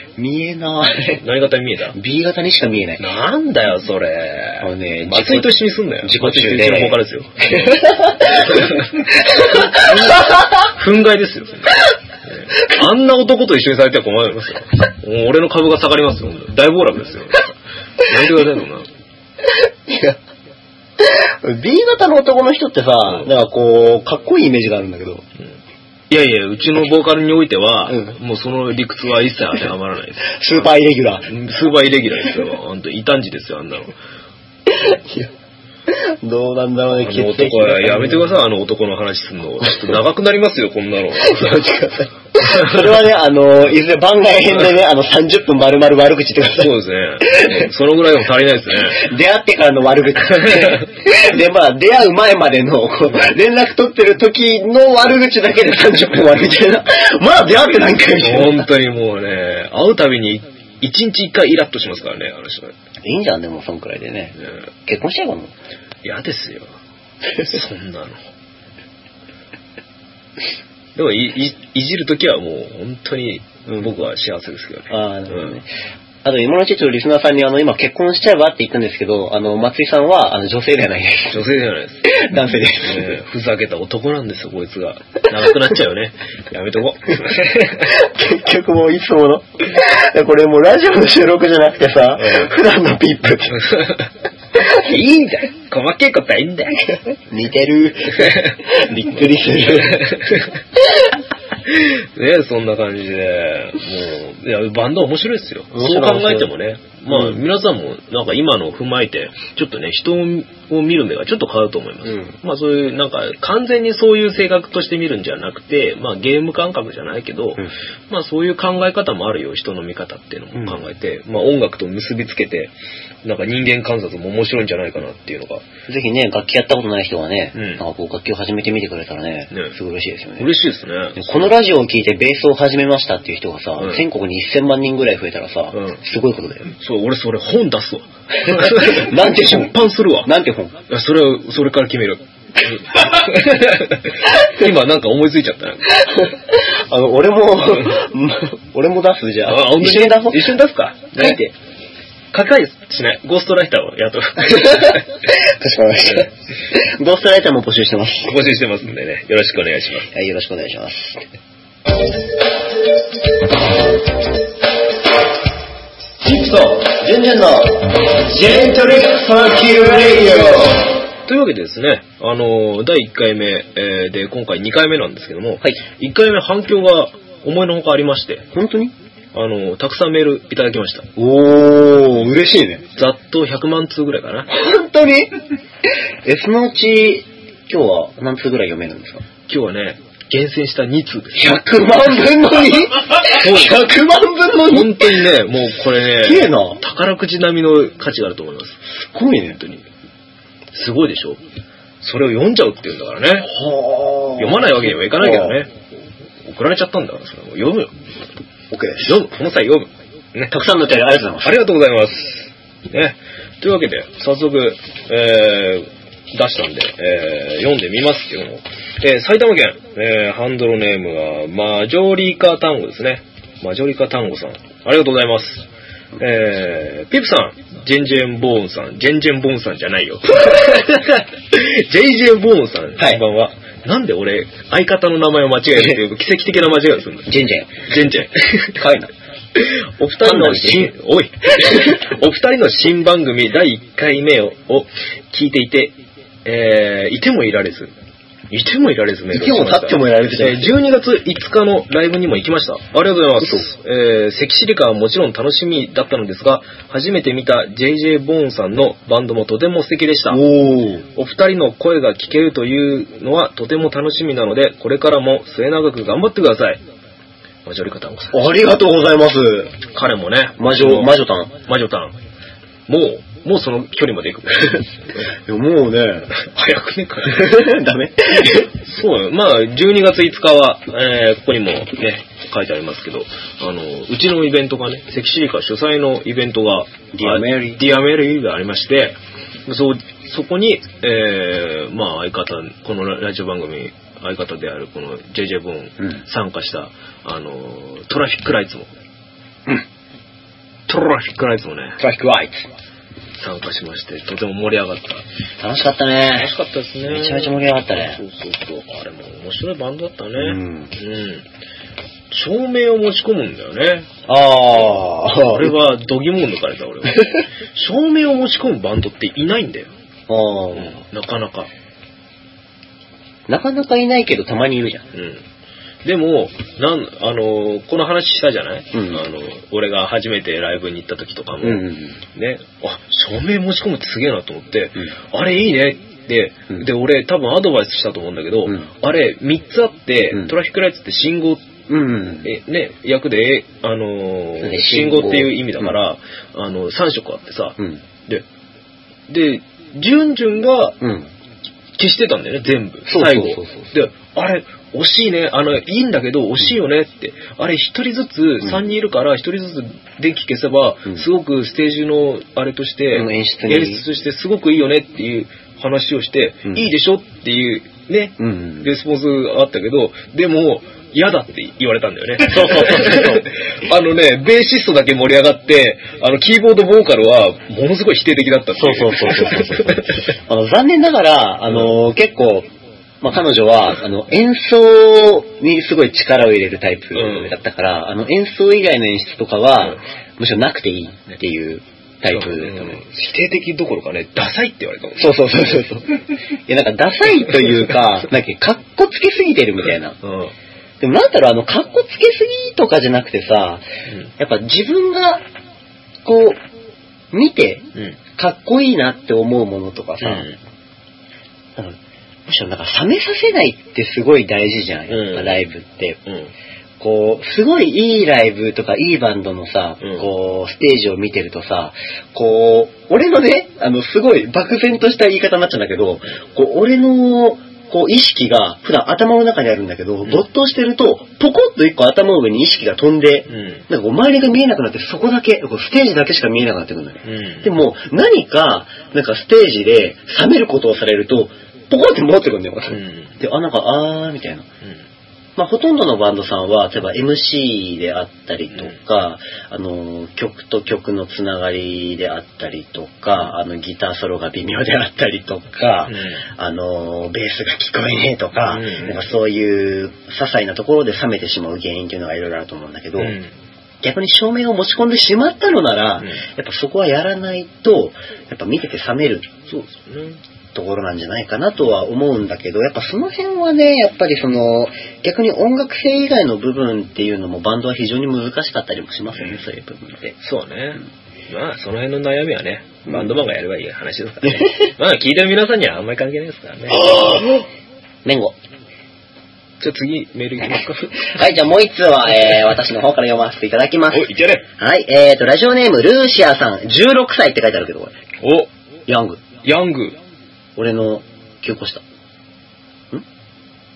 見えない。何型に見えた B 型にしか見えない。なんだよ、そあれ。のね、松井と一緒にすんなよ。自己中で松井と一緒にボーカルですよ。 憤慨 ですよ。それねあんな男と一緒にされては困りますよ。もう俺の株が下がりますよ。本当に大暴落ですよ。やめてください、そんな。いや B 型の男の人ってさ、うんなんかこう、かっこいいイメージがあるんだけど、いやいや、うちのボーカルにおいては、うんもうその理屈は一切当てはまらないです。スーパーイレギュラー。スーパーイレギュラーですよ。本当異端児ですよ、あんなの。どうなんだろあうね、の男はやめてくだい。 さい、あの男の話すんの。ちょっと長くなりますよ、こんなの。やめてください。 それはね、あの、いずれ番外編でね、あの、30分丸々悪口言ってくださそうですね。そのぐらいでも足りないですね。い。出会ってからの悪 口。で、まあ、出会う前までの、こう連絡取ってる時の悪口だけで30分終わるみたいな。まだ出会ってないんかいみたいな。本当にもうね、会うたびに一日一回イラッとしますからね、あの人ね。いいんじゃん、でも、そんくらいでね。結婚しちゃえばもう。嫌ですよ。そんなの。でもい、いいじるときはもう本当に僕は幸せですけどね。ああ、なるほどね。あと、今のちょっとリスナーさんに、あの、今結婚しちゃえばって言ったんですけど、あの、松井さんは、あの、女性ではないです。うん女性じゃない です。男性です。ねふざけた男なんですよ、こいつが。長くなっちゃうよね。やめとこう。結局もういつもの。これもうラジオの収録じゃなくてさうん、 普段のピップって。 いいんだよ。細けいことはいいんだよ。似てる。 びっくりする。 ねえそんな感じで、もう、いや、バンド面白いですよ。そ面う白い考えてもね。まあ、うん皆さんも、なんか今のを踏まえて、ちょっとね、人を見る目がちょっと変わると思います。うんまあ、そういう、なんか、完全にそういう性格として見るんじゃなくて、まあ、ゲーム感覚じゃないけど、うんまあ、そういう考え方もあるよ、人の見方っていうのも考えて、まあ、音楽と結びつけて、なんか人間観察も面白いんじゃないかなっていうのが、ぜひね、楽器やったことない人はね、うんなんかこう楽器を始めてみてくれたらねね、すごい嬉しいですよね。嬉しいですね。このラジオを聞いてベースを始めましたっていう人がさ、うん全国に1000万人ぐらい増えたらさ、うんすごいことだ よ。。そう、俺それ本出すわなんて本出版するわ。なんて本いやそれは、それから決める。 今なんか思いついちゃったな。あの、俺 も、俺も出すじゃあ。本当一緒に出そう。一緒に出すか。書いて。書かないしない。ゴーストライターを 雇う。かしこまりました。ゴーストライターも募集してます。募集してますんでね。よろしくお願いします。はい、よろしくお願いします。ジップと、ジュンジュンの、ジェントリックファンキーレディオというわけでですね、あのー、第1回目、えーで、今回2回目なんですけども、はい。 1回目反響が思いのほかありまして、本当にあのー、たくさんメールいただきました。おー、嬉しいね。ざっと100万通ぐらいかな。本当にえ、そのうち、今日は何通ぐらい読めるんですか今日はね、厳選した2通です。 ?100 万分の 2?100 万分の 2? 本当にね、もうこれね、綺麗な。宝くじ並みの価値があると思います。すごいね。本当に。すごいでしょそれを読んじゃうっていうんだからね。は読まないわけにはいかないけどね。送られちゃったんだから、それはもう読むよ。 OK です。読む。この際読む。ね。たくさんのお便りありがとうございます。ありがとうございます。ね。というわけで、早速、えー、出したんで、えー、読んでみますけども。えー、埼玉県、えー、ハンドルネームは、マジョリカ単語ですね。マジョリカ単語さん。ありがとうございます。えー、ピップさん、ジェンジェンボーンさん、ジェンジェンボーンさんじゃないよ。 ジェイジェンボーンさん、はいこんばんは。なんで俺、相方の名前を間違えるっていう奇跡的な間違いをするんだジェンジェ全ン。然。はいな お二人の新、おい。 お二人の新番組第1回目をを聞いていて、えー、いてもいられず。いてもいられずね。いても立ってもいられずじゃないえー12月5日のライブにも行きました。ありがとうございます。えー、関シリカはもちろん楽しみだったのですが、初めて見た JJ ボーンさんのバンドもとても素敵でした。おお二人の声が聞けるというのはとても楽しみなので、これからも末永く頑張ってください。マジョリカタンコさん。お。ありがとうございます。彼もね、魔女、魔女たん。魔女タン。もう、もうその距離まで行く。いやもうね。早くね、彼。ダメそうよ。まあ、12月5日は、えーここにもね、書いてありますけど、あの、うちのイベントがね、セキシリカ主催のイベントが、 Dear Mary あディアメリーがありまして、そうそこに、えーまあ、相方、このララジオ番組、相方であるこの JJ ボーうんン参加した、あの、トラフィックライツも、トラフィックライツもね、トラフィックワイツ。参加しまして、とても盛り上がった。楽しかったね楽し。かったですね。めちゃめちゃ盛り上がったねそうそうそう。あれも面白いバンドだったね。うん照明を持ち込むんだよね。あー。あれは度肝を抜かれた 俺は。照明を持ち込むバンドっていないんだよ。あうー。ん、なかなか。なかなかいないけど、たまにいるじゃん。うん。でも、なん、あのーこの話したじゃない、うんあの、俺が初めてライブに行った時とかも、うん。ね、あ、照明持ち込むってすげえなと思って、うあれいいねって、うんで、俺多分アドバイスしたと思うんだけど、うんあれ3つあって、うんトラフィックライツって信号うん。えね、役で、えあのーね信号っていう意味だから、あの、3色あってさ、うん。で、で、ジュンジュンがうん。消してたんだよね、全部。そうそう最そう後。で、あれ、惜しいね、あの、いいんだけど惜しいよねって。あれ、一人ずつ、ん三人いるから、一人ずつ電気消せばうん、すごくステージの、あれとして、うん演出に演出としてすごくいいよねっていう話をして、うんいいでしょっていう、ね、うん。レスポンスがあったけど、でも、嫌だって言われたんだよね。 あのね、ベーシストだけ盛り上がって、あの、キーボードボーカルは、ものすごい否定的だったっていそうそうそうそうそうあの、残念ながら、あの、結構、まあ、彼女は、あの、演奏にすごい力を入れるタイプだったから、あの、演奏以外の演出とかは、うんむしろなくていいっていうタイプだったの。否定的どころかね、ダサいって言われたもん。そうそうそうそうそう。いや、なんか、ダサいとい うか、なんか、かっこつけすぎてるみたいな。うん。でも、なんだろう、あの、かっこつけすぎとかじゃなくてさ、やっぱ自分が、こう、見て、うん。うん。かっこいいなって思うものとかさ、なんかむしろなんか冷めさせないってすごい大事じゃん、やっぱうんライブって。うん。こう、すごいいいライブとかいいバンドのさ、うんこう、ステージを見てるとさ、こう、俺のね、あの、すごい漠然とした言い方になっちゃうんだけど、こう、俺の、こう、意識が普段頭の中にあるんだけど、ん没頭してると、ポコッと一個頭の上に意識が飛んで、うん。なんかこう周りが見えなくなって、そこだけ、こうステージだけしか見えなくなってくるのよ。うん。でも、何か、なんかステージで冷めることをされると、ポコって戻ってくるんだよ、またうん。うん。で、あ、なんか、あー、みたいな。まあ、ほとんどのバンドさんは、例えば MC であったりとか、あの、曲と曲のつながりであったりとか、あの、ギターソロが微妙であったりとか、あの、ベースが聞こえねえとか、うんうんなんかそういう些細なところで冷めてしまう原因っていうのがいろいろあると思うんだけど、うん。逆に照明を持ち込んでしまったのなら、うんやっぱそこはやらないと、やっぱ見てて冷めるそうですね。ところなんじゃないかなとは思うんだけど、やっぱその辺はね、やっぱりその、逆に音楽性以外の部分っていうのもバンドは非常に難しかったりもしますよね、そういう部分って。そうね。まあ、その辺の悩みはね、バンドマンがやればいい話ですから ね。まあ、聞いてる皆さんにはあんまり関係ないですからね。メンゴ。じゃあ次、メールいきますか。はい、じゃあもう一通は、えー、私の方から読ませていただきま す。お、いけねはい、えーと、ラジオネーム、ルーシアさん、16歳って書いてあるけど、これ。お、ヤング。ヤング。俺の9個下。ん